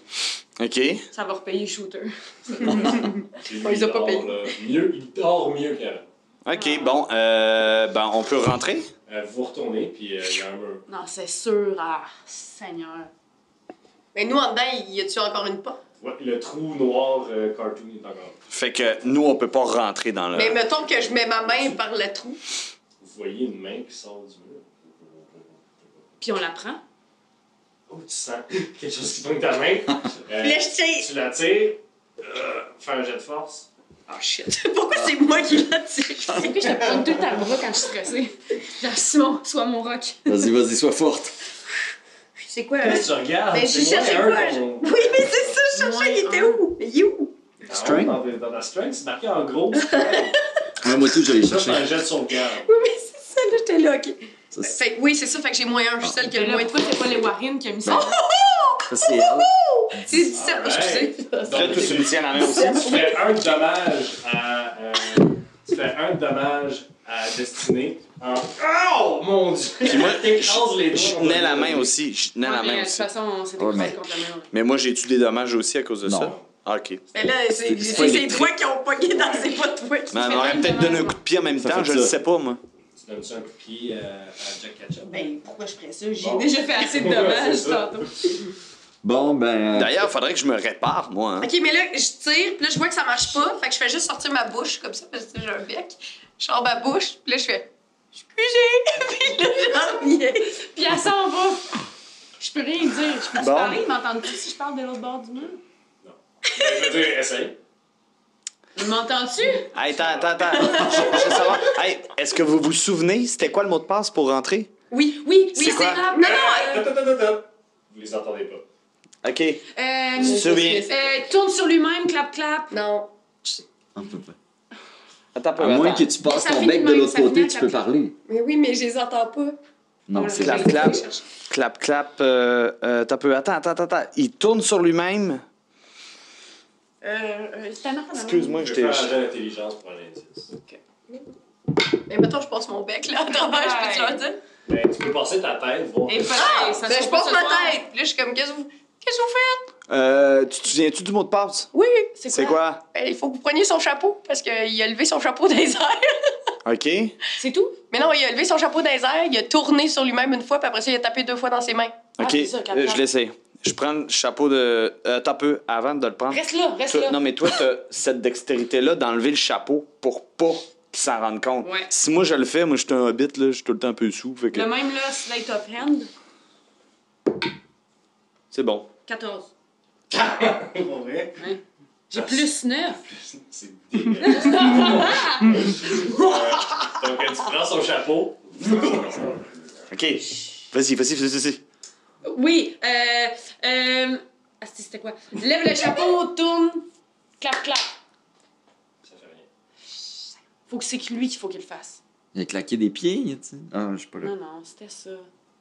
OK. ça va repayer le shooter. Puis Ouais, ils lui, ont pas dort, payé. là, mieux, il dort mieux qu'avant. OK, bon, euh, ben, on peut rentrer? Euh, vous retournez, puis euh, il y a un mur. Non, c'est sûr, ah, Seigneur. Mais nous, en dedans, il y a-tu encore une porte? Ouais, le trou noir euh, cartoon est encore. Fait que nous, on peut pas rentrer dans le. Mais mettons que je mets ma main par le trou. Vous voyez une main qui sort du mur. Puis on la prend. Oh, tu sens quelque chose qui pogne ta main. Euh, Puis là, je tire. tu la tires. Euh, fais un jet de force. Oh shit. Pourquoi c'est moi qui la tire? C'est que je te prends tout à bras quand je suis stressée. Genre, Simon, sois mon rock. Vas-y, vas-y, sois forte. C'est quoi? euh, Qu'est-ce que tu regardes? Mais C'est je moins cherchais un quoi, qu'on- Oui, mais c'est ça, je cherchais, il était où? Mais il est où? Ah, Strength? Dans, dans la strength, c'est marqué en gros. strength. Ouais, Hein, moi tout, j'allais Ça, c'est chercher. un jet de sauvegarde. Oui, mais c'est ça, là, j'étais là, ok. Ça, c'est- Fait que oui, c'est ça, fait que j'ai moins un, je suis celle qui a Mais le là, moins de pourquoi c'est pas les Warren qui a mis ça? ça, c'est elle. C'est 17, Ah, ouais. excusez. Là, toi, tu le tiens à la main aussi. Tu fais un de dommage à. euh, tu fais un de dommage à Destinée en. Oh mon dieu! Puis moi, T'écrases les je je doigts. tenais la main aussi. Je tenais la Ouais, Ah, mais De toute main Ah, ben aussi. façon, on s'est Ouais, mais- écrasé contre la main. Mais moi, j'ai-tu des dommages aussi à cause de Non. ça? Ah, OK. Mais là, c'est C'est pas c'est électrique. toi qui ont pogné dans ses pas de toi. Mais on fais aurait même peut-être dommage, donné un moi. coup de pied en même Ça temps, fait je ça. le sais pas, moi. Tu donnes-tu un coup de pied euh, à Jack Ketchup? Ben, pourquoi je ferais ça? Bon. J'ai déjà fait assez de dommages C'est ça. tantôt. Bon, ben. euh, D'ailleurs, faudrait que je me répare, moi. hein. Ok, mais là, je tire, puis là, je vois que ça marche pas. Fait que je fais juste sortir ma bouche, comme ça, parce que j'ai un bec. Je sors ma bouche, puis là, je fais. Je suis cugée! puis là, j'en reviens. Puis elle s'en va. Je peux rien dire. Je peux te Bon. parler, ils m'entendent tu si je parle de l'autre bord du mur? Ben, Je veux dire, essaye. Ils m'entendent-tu? Hey, attends, attends, attends. Je je veux savoir. Hey, est-ce que vous vous souvenez, c'était quoi le mot de passe pour rentrer? Oui, Oui, C'est oui, quoi? c'est grave. Non, Ta- ta- ta- ta- ta. Vous les entendez pas. OK. Euh, Tu te souviens? euh, tourne sur lui-même, clap, clap. non. on peut pas. Attends, À moins que tu passes Ça ton finit bec de même, l'autre ça côté, finit tu à peux clap. parler. Mais oui, mais je les entends pas. Euh, Non, c'est Clap, clap. Clap, clap. Euh, euh, t'as peu. Attends, attends, attends. Il tourne sur lui-même. Euh, c'est un Excuse-moi, Je vais je faire t'ai. un jeu d'intelligence pour un indice. Mais mettons, je passe mon bec, là, à travers, je peux te leur dire. Ben, tu peux passer ta tête, voir. Et Ah! pareil, ça Ben, se je voit passe ce ma soir. tête. Puis là, je suis comme, qu'est-ce que vous, qu'est-ce que vous faites? Euh, tu te souviens-tu du mot de passe? Oui, C'est quoi? Ben, il faut que vous preniez son chapeau, parce qu'il a levé son chapeau dans les airs. OK. C'est tout? Mais non, il a levé son chapeau dans les airs, il a tourné sur lui-même une fois, puis après ça, il a tapé deux fois dans ses mains. Ah, OK. c'est ça, clap, Euh, je clap. l'essaie. Je prends le chapeau de. Euh, Attends un peu avant de le prendre. Reste là, reste Toi- là. non, mais toi, t'as cette dextérité-là d'enlever le chapeau pour pas qu'ils s'en rendent compte. Ouais. Si moi je le fais, moi je suis un hobbit, là, je suis tout le temps un peu sous. Fait que Le même là, Slate of Hand, c'est bon. 14. Pour vrai. Ouais. J'ai plus 9. C'est dégueulasse. Euh, Donc, tu prends son chapeau. Ok. Vas-y, vas-y, vas-y, vas-y. Oui, euh. euh asti, c'était quoi? Lève le chapeau, tourne, clap, clap. Ça fait rien. Faut que c'est que lui qu'il faut qu'il le fasse. Il a claqué des pieds, tu sais. Ah, je sais pas là. Non, non, c'était ça.